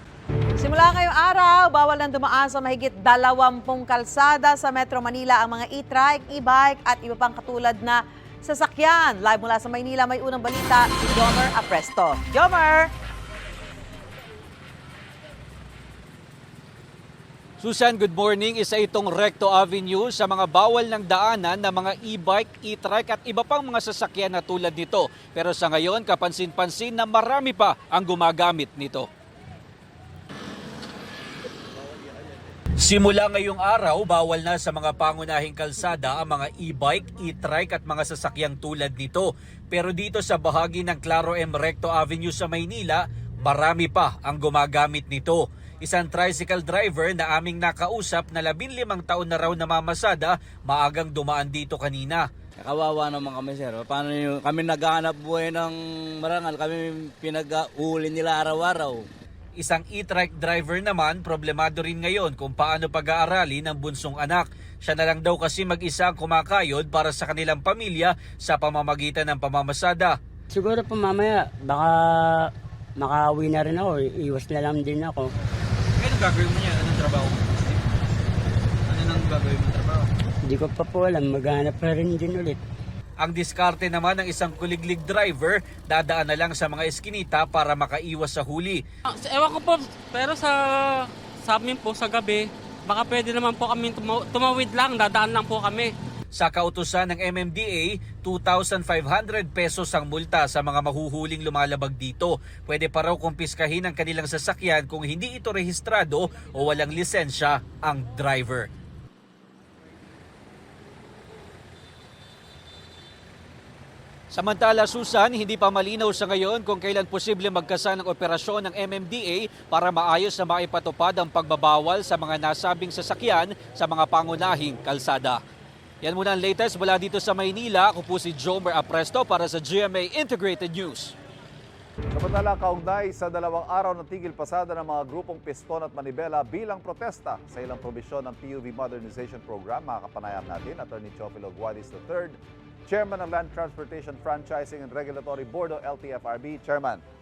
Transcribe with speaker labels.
Speaker 1: Simula ngayong araw, bawal nang dumaan sa mahigit 20 kalsada sa Metro Manila ang mga e-trike, e-bike at iba pang katulad na sasakyan. Live mula sa Maynila, may unang balita si Jomer Apresto. Jomer!
Speaker 2: Susan, good morning. Isa itong Recto Avenue sa mga bawal ng daanan ng mga e-bike, e-trike at iba pang mga sasakyan na tulad nito. Pero sa ngayon, kapansin-pansin na marami pa ang gumagamit nito. Simula ngayong araw, bawal na sa mga pangunahing kalsada ang mga e-bike, e-trike at mga sasakyang tulad nito. Pero dito sa bahagi ng Claro M. Recto Avenue sa Maynila, marami pa ang gumagamit nito. Isang tricycle driver na aming nakausap na 15 taon na raw namamasada, maagang dumaan dito kanina.
Speaker 3: Kawawa naman kami sir. Paano yung, kami naghahanap buhay ng marangal, kami pinag-uli nila araw-araw.
Speaker 2: Isang e-trike driver naman, problemado rin ngayon kung paano pag-aarali ng bunsong anak. Siya na lang daw kasi mag-isa ang kumakayod para sa kanilang pamilya sa pamamagitan ng pamamasada.
Speaker 4: Siguro po mamaya, baka makauwi na rin ako. Iwas na lang din ako.
Speaker 2: Gagawin mo niya? Anong trabaho mo? Ano nang gagawin mo trabaho?
Speaker 4: Hindi ko pa po alam, maghanap pa rin din ulit.
Speaker 2: Ang diskarte naman ng isang kuliglig driver, dadaan na lang sa mga eskinita para makaiwas sa huli.
Speaker 5: Ah, Ewan ko po, pero sa, sa amin po sa gabi, baka pwede naman po kami tumaw- tumawid lang, dadaan lang po kami.
Speaker 2: Sa kautusan ng MMDA, 2,500 pesos ang multa sa mga mahuhuling lumalabag dito. Pwede pa raw kumpiskahin ang kanilang sasakyan kung hindi ito rehistrado o walang lisensya ang driver. Samantala, Susan, hindi pa malinaw sa ngayon kung kailan posible magkasa ng operasyon ng MMDA para maayos na maipatupad ang pagbabawal sa mga nasabing sasakyan sa mga pangunahing kalsada. Yan muna ang latest mula dito sa Maynila. Ako po si Jomer Apresto para sa GMA Integrated News.
Speaker 6: Samantala, kaugnay sa dalawang araw ng tigil pasada ng mga grupong Piston at Manibela bilang protesta sa ilang probisyon ng PUV Modernization Program, makakapanayam natin, Attorney Chofilo Guadis III, Chairman ng Land Transportation Franchising and Regulatory Board o LTFRB. Chairman,